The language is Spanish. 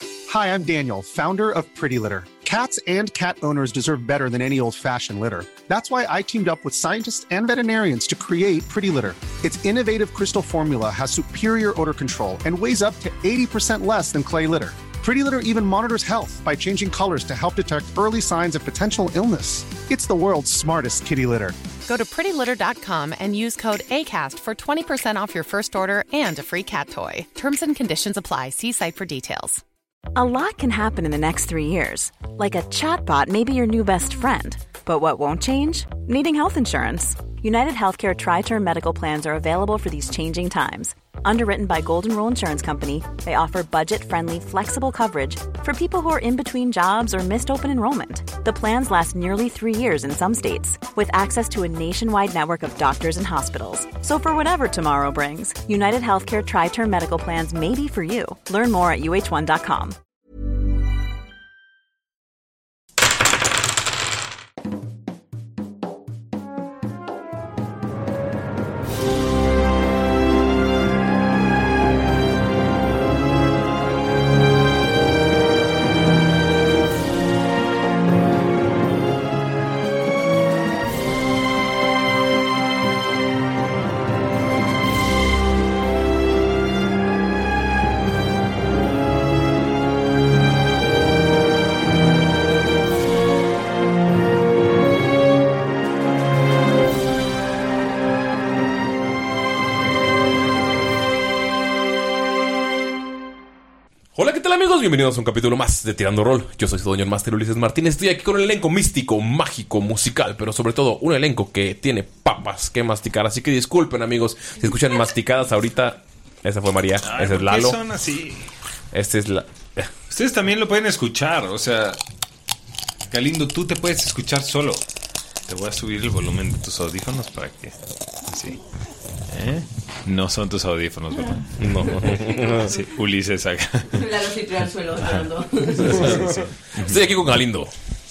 Hi, I'm Daniel, founder of Pretty Litter. Cats and cat owners deserve better than any old fashioned litter. That's why I teamed up with scientists and veterinarians to create Pretty Litter. Its innovative crystal formula has superior odor control and weighs up to 80% less than clay litter. Pretty Litter even monitors health by changing colors to help detect early signs of potential illness. It's the world's smartest kitty litter. Go to prettylitter.com and use code ACAST for 20% off your first order and a free cat toy. Terms and conditions apply. See site for details. A lot can happen in the next three years. Like a chatbot may be your new best friend. But what won't change? Needing health insurance. United Healthcare Tri Term Medical Plans are available for these changing times. Underwritten by Golden Rule Insurance Company, they offer budget friendly, flexible coverage for people who are in between jobs or missed open enrollment. The plans last nearly three years in some states, with access to a nationwide network of doctors and hospitals. So, for whatever tomorrow brings, United Healthcare Tri Term Medical Plans may be for you. Learn more at uh1.com. Hola, ¿qué tal amigos? Bienvenidos a un capítulo más de Tirando Rol. Yo soy su Doña Master Ulises Martínez. Estoy aquí con un elenco místico, mágico, musical, pero sobre todo un elenco que tiene papas que masticar. Así que disculpen amigos, si escuchan masticadas ahorita. Esa fue María, ese Ay, es ¿por qué Lalo, son así? este es la... Ustedes también lo pueden escuchar, o sea, Galindo, tú te puedes escuchar solo. Te voy a subir el volumen de tus audífonos para que sí. ¿Eh? No son tus audífonos, ¿verdad? No. Sí, Ulises acá. Lalo sí tira al suelo llorando. Estoy aquí con Galindo.